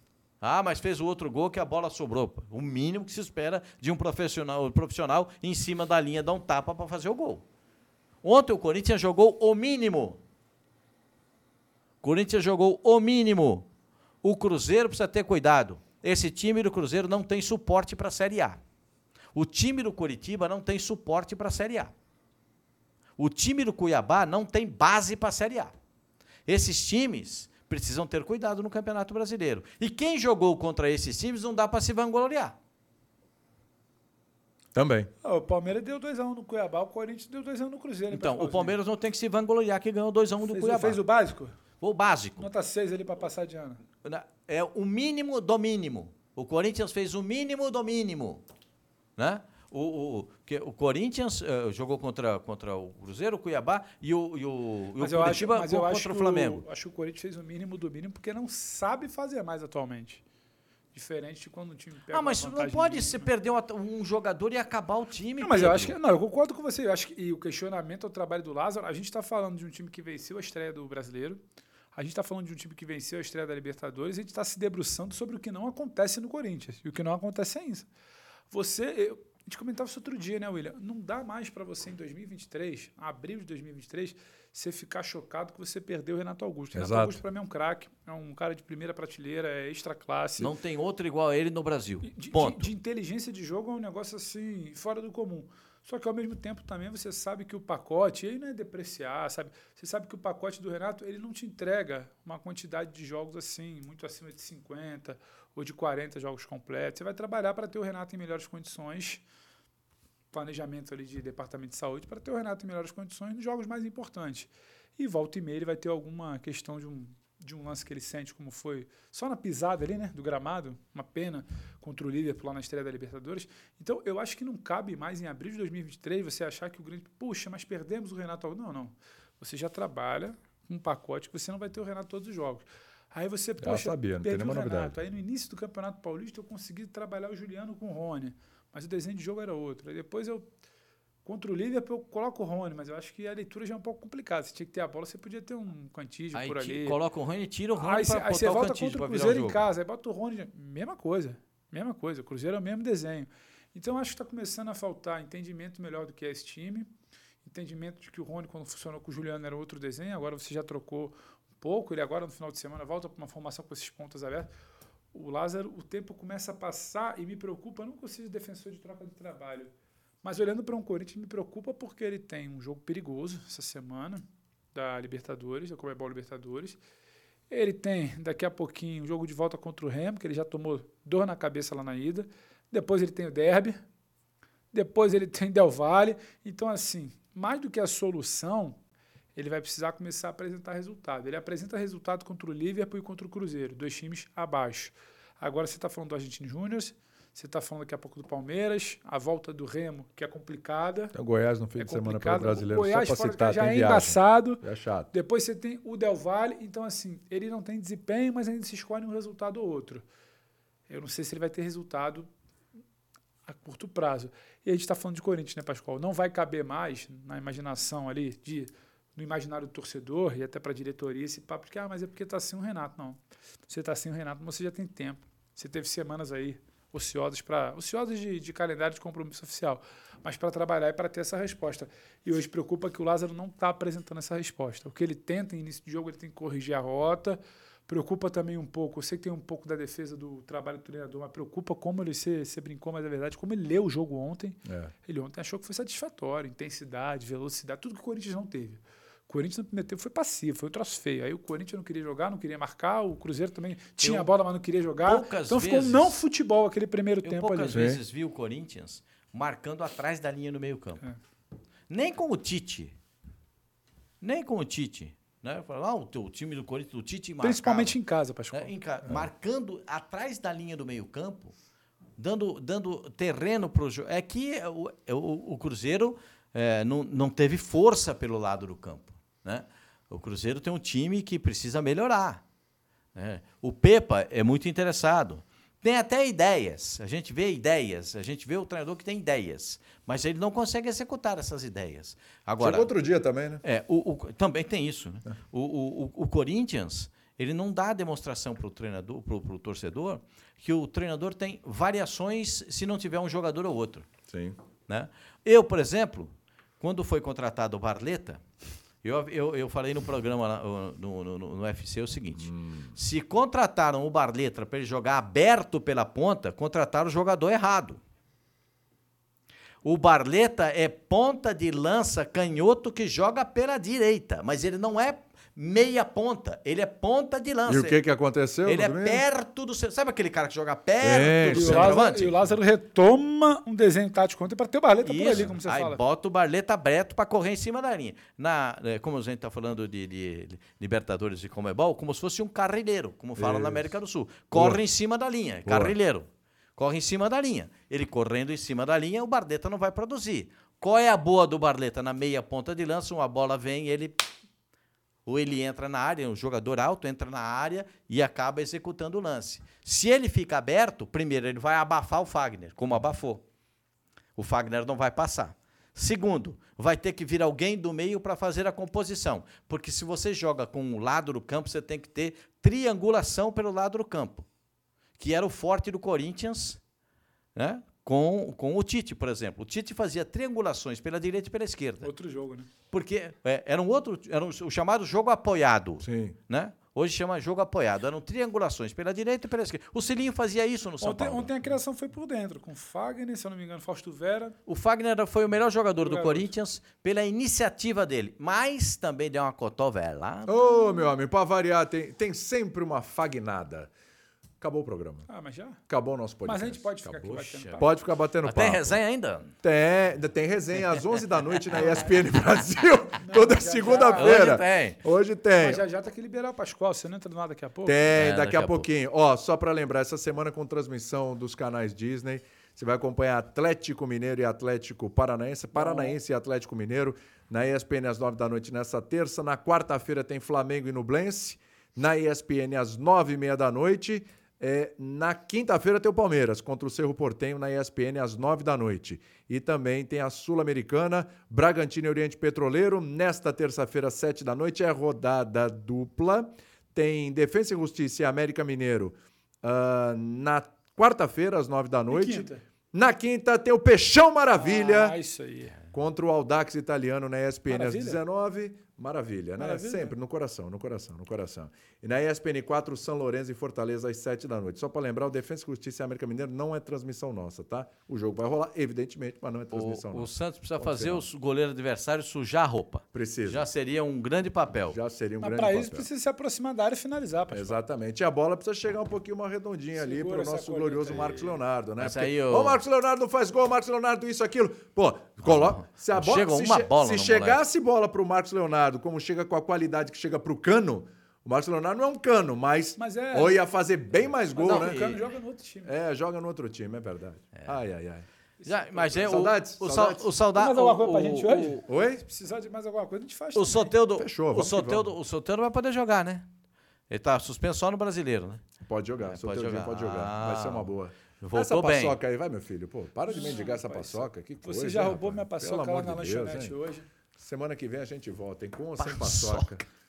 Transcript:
Ah, mas fez o outro gol que a bola sobrou. O mínimo que se espera de um profissional, profissional em cima da linha dar um tapa para fazer o gol. Ontem o Corinthians jogou o mínimo. O Corinthians jogou o mínimo. O Cruzeiro precisa ter cuidado. Esse time do Cruzeiro não tem suporte para a Série A. O time do Curitiba não tem suporte para a Série A. O time do Cuiabá não tem base para a Série A. Esses times precisam ter cuidado no Campeonato Brasileiro. E quem jogou contra esses times não dá para se vangloriar. Também. Ah, o Palmeiras deu 2x1 no Cuiabá, o Corinthians deu 2x1 no Cruzeiro. hein, Então, o Pascoalzinho? Palmeiras não tem que se vangloriar que ganhou 2x1 do fez, Cuiabá. fez o básico? O básico. Nota 6 ali pra passar de ano. Na- É o mínimo do mínimo. O Corinthians fez o mínimo do mínimo. Né? O, o, o- que o Corinthians eh, jogou contra, contra o Cruzeiro, o Cuiabá e o, e o, e o Curitiba contra o que Flamengo. acho que o Corinthians fez o mínimo do mínimo porque não sabe fazer mais atualmente. Diferente de quando o time pega Ah, mas uma não vantagem pode mínima. se perder um um jogador e acabar o time. Não, mas eu Pedro. acho que. é Não, eu concordo com você. Eu acho que e o questionamento ao trabalho do Lázaro. A gente está falando de um time que venceu a estreia do brasileiro. A gente está falando de um time que venceu a estreia da Libertadores. E a gente está se debruçando sobre o que não acontece no Corinthians. E o que não acontece ainda. Você. eu- a gente comentava isso outro dia, né, William? Não dá mais para você em 2023, abril de 2023, você ficar chocado que você perdeu o Renato Augusto. O Renato Exato. Augusto, para mim, é um craque. É um cara de primeira prateleira, é extra classe. Não tem outro igual a ele no Brasil. De- De, Ponto. de inteligência de jogo é um negócio assim, fora do comum. Só que ao mesmo tempo também você sabe que o pacote, ele não é depreciar, sabe? Você sabe que o pacote do Renato, ele não te entrega uma quantidade de jogos assim, muito acima de 50 ou de 40 jogos completos. Você vai trabalhar para ter o Renato em melhores condições planejamento ali de departamento de saúde para ter o Renato em melhores condições nos jogos mais importantes. E volta e meia ele vai ter alguma questão de um, de um lance que ele sente, como foi só na pisada ali, né, do gramado, uma pena contra o Liverpool lá na estreia da Libertadores. Então eu acho que não cabe mais em abril de 2023 você achar que o grande, puxa, mas perdemos o Renato. Alves. Não, não. Você já trabalha com um pacote que você não vai ter o Renato todos os jogos. Aí você, poxa, sabia, não tem perdi o nenhuma Renato. novidade. Aí no início do Campeonato Paulista eu consegui trabalhar o Juliano com o Rony, mas o desenho de jogo era outro. Aí depois eu, contra o Liverpool, eu coloco o Rony, mas eu acho que a leitura já é um pouco complicada. Você tinha que ter a bola, você podia ter um cantígio Aí por ti- ali. coloca o Rony e tira o Rony Aí pra você botar o volta Cantígio contra pra o virar o Cruzeiro em jogo. casa, aí bota o Rony, mesma coisa, mesma coisa. O Cruzeiro é o mesmo desenho. Então acho que está começando a faltar entendimento melhor do que é esse time, entendimento de que o Rony, quando funcionou com o Juliano, era outro desenho, agora você já trocou um pouco, ele agora no final de semana volta para uma formação com esses pontos abertos. O Lázaro, o tempo começa a passar e me preocupa, não que eu seja defensor de troca de trabalho, mas olhando para um Corinthians me preocupa porque ele tem um jogo perigoso essa semana da Libertadores, da Comebol Libertadores. Ele tem daqui a pouquinho um jogo de volta contra o Remo, que ele já tomou dor na cabeça lá na ida. Depois ele tem o Derby. Depois ele tem Del Valle. Então, assim, mais do que a solução, ele vai precisar começar a apresentar resultado. Ele apresenta resultado contra o Liverpool e contra o Cruzeiro, dois times abaixo. Agora você está falando do Argentino Júnior, você está falando daqui a pouco do Palmeiras, a volta do Remo, que é complicada. Tem o Então, Goiás no fim É de semana para o complicado. brasileiro, o Goiás só para fora de citar, casa já tem é viagem. embaçado. É chato. Depois você tem o Del Valle, então assim, ele não tem desempenho, mas ainda se escolhe um resultado ou outro. Eu não sei se ele vai ter resultado a curto prazo. E a gente está falando de Corinthians, né, Pascoal? Não vai caber mais na imaginação ali, de, no imaginário do torcedor e até para a diretoria esse papo de que, ah, mas é porque está sem o Renato. Não, você está sem o Renato, mas você já tem tempo. Você teve semanas aí ociosas para ociosas de, de calendário de compromisso oficial, mas para trabalhar e para ter essa resposta. E hoje preocupa que o Lázaro não está apresentando essa resposta. O que ele tenta em início de jogo, ele tem que corrigir a rota. Preocupa também um pouco, eu sei que tem um pouco da defesa do trabalho do treinador, mas preocupa como ele, você, você brincou, mas é verdade, como ele leu o jogo ontem. É. Ele ontem achou que foi satisfatório, intensidade, velocidade, tudo que o Corinthians não teve. O Corinthians no primeiro tempo foi passivo, foi um troço feio. Aí o Corinthians não queria jogar, não queria marcar, o Cruzeiro também tinha a bola, mas não queria jogar. poucas então ficou um vezes- não futebol aquele primeiro Eu tempo um ali. poucas vezes vi o Corinthians marcando atrás da linha no meio-campo. É. Nem com o Tite. Nem com o Tite. Né? Eu falo, ah, o, teu, o time do Corinthians, o Tite marcava. Principalmente em casa, Pascoal. né? Em ca- É. Marcando atrás da linha do meio-campo, dando, dando terreno para o jogo. É que o, o, o Cruzeiro é, não, não teve força pelo lado do campo. Né? O Cruzeiro tem um time que precisa melhorar. né? O Pepa é muito interessado. Tem até ideias, a gente vê ideias, a gente vê o treinador que tem ideias, mas ele não consegue executar essas ideias. Agora, Chegou outro dia também, né? é, o, o- também tem isso. Né? O, o, o- o Corinthians ele não dá a demonstração para o treinador, para o torcedor, que o treinador tem variações se não tiver um jogador ou outro. Sim. Né? Eu, por exemplo, quando foi contratado o Barleta, eu, eu, eu falei no programa lá, o- no, no, no, no UFC o seguinte: Hum. se contrataram o Barleta para ele jogar aberto pela ponta, contrataram o jogador errado. O Barleta é ponta de lança canhoto que joga pela direita, mas ele não é meia ponta, ele é ponta de lança. E o que, que aconteceu? ele no É, é domingo? perto do. centro- Sabe aquele cara que joga perto E do o, Lázaro, centroavante? e o Lázaro retoma um desenho tático ontem para ter o Barleta por Isso. ali, como você Aí fala. bota o Barleta aberto para correr em cima da linha. Na, eh, como a gente está falando de, de li- Libertadores e Comebol, como se fosse um carrilheiro, como falam na América do Sul. Corre em cima da linha, Boa. carrilheiro. Corre em cima da linha. Ele correndo em cima da linha, o Barleta não vai produzir. Qual é a boa do Barleta? Na meia ponta de lança, uma bola vem, ele ou ele entra na área, um jogador alto entra na área e acaba executando o lance. Se ele fica aberto, primeiro ele vai abafar o Fagner, como abafou. O Fagner não vai passar. Segundo, vai ter que vir alguém do meio para fazer a composição, porque se você joga com um lado do campo, você tem que ter triangulação pelo lado do campo, que era o forte do Corinthians, né? Com, com o Tite, por exemplo. O Tite fazia triangulações pela direita e pela esquerda. Outro jogo, né? Porque é, era um outro, era um- o chamado jogo apoiado, Sim. né? Hoje chama jogo apoiado. Eram triangulações pela direita e pela esquerda. O Cilinho fazia isso no São Ontem, Paulo. ontem a criação foi por dentro, com Fagner, se eu não me engano, Fausto Vera. O Fagner foi o melhor jogador do Garoto. Corinthians pela iniciativa dele, mas também deu uma cotovelada. Ô, meu amigo, pra variar, tem, tem sempre uma fagnada. Acabou o programa. Ah, mas já? Acabou o nosso podcast. Mas a gente pode ficar Acabou. aqui batendo papo. Pode ficar batendo Até papo. Tá resenha ainda? Tem, ainda tem resenha às 11 da noite na ESPN Brasil, toda já, já. segunda-feira. Hoje tem. Hoje tem. Mas já já tá que liberar o Pascoal, você não entra nada daqui a pouco? Tem, É, daqui, a, pouquinho. Ó, só para lembrar, essa semana com transmissão dos canais Disney, você vai acompanhar Atlético Mineiro e Atlético Paranaense, Paranaense e Atlético Mineiro, na ESPN às 9 da noite nessa terça. Na quarta-feira tem Flamengo e Nublense, na ESPN às 9 e meia da noite. É, na quinta-feira tem o Palmeiras contra o Cerro Portenho na ESPN às 9 da noite. E também tem a Sul-Americana, Bragantino e Oriente Petroleiro. Nesta terça-feira, às 7 da noite, é rodada dupla tem Defesa e Justiça e América Mineiro ah, na quarta-feira, às nove da noite. quinta? Na quinta tem o Peixão Maravilha Um Ah, isso aí. contra o Aldax Italiano na ESPN Maravilha. às 19. Maravilha, né? Maravilha. Sempre, no coração, no coração, no coração. E na ESPN 4, São Lourenço e Fortaleza às 7 da noite. Só para lembrar, o Defesa e Justiça e América Mineiro não é transmissão nossa, tá? O jogo vai rolar, evidentemente, mas não é transmissão O, o nossa. Santos precisa Pode ser fazer não. o su- goleiro adversário sujar a roupa. Precisa. Já Já, seria um grande papel. seria um Mas grande pra papel. isso precisa se aproximar da área e finalizar, Pascoal. Exatamente. E a bola precisa chegar um pouquinho mais redondinha ali Segura para o essa nosso corneta glorioso aí. Marcos Leonardo, né? Mas Porque, aí o- Ô, Marcos Leonardo não faz gol, Marcos Leonardo isso, aquilo. Pô, coloca. Se a Não bola, chega se uma che- bola se no chegasse bola para o Marcos Leonardo, como chega com a qualidade que chega para o cano, o Marcos Leonardo não é um cano, mas, Mas é- ou ia fazer bem mais gol, não, né? O Cano joga no outro time. É, joga no outro time, é verdade. Ai, ai, ai. Já, mas é o, Saudades? o, Saudades? sal- o saudade. Tem mais alguma o- coisa pra gente o- hoje? Oi? Se precisar de mais alguma coisa, a gente faz. O, o Soteudo. Fechou, o vamos que Soteudo, vamos. o Soteudo vai poder jogar, né? Ele tá suspenso só no brasileiro, né? Pode jogar, É, só pode teu jogar. Ah, dia pode jogar. Vai ser uma boa. Voltou essa bem. paçoca aí, vai, meu filho. Pô, para de mendigar essa paçoca. Que coisa, Você já hein, roubou é, rapaz? minha Pelo paçoca lá amor na de Deus, lanchonete hein? hoje. Semana que vem a gente volta, hein? Com ou sem Paçoca. paçoca?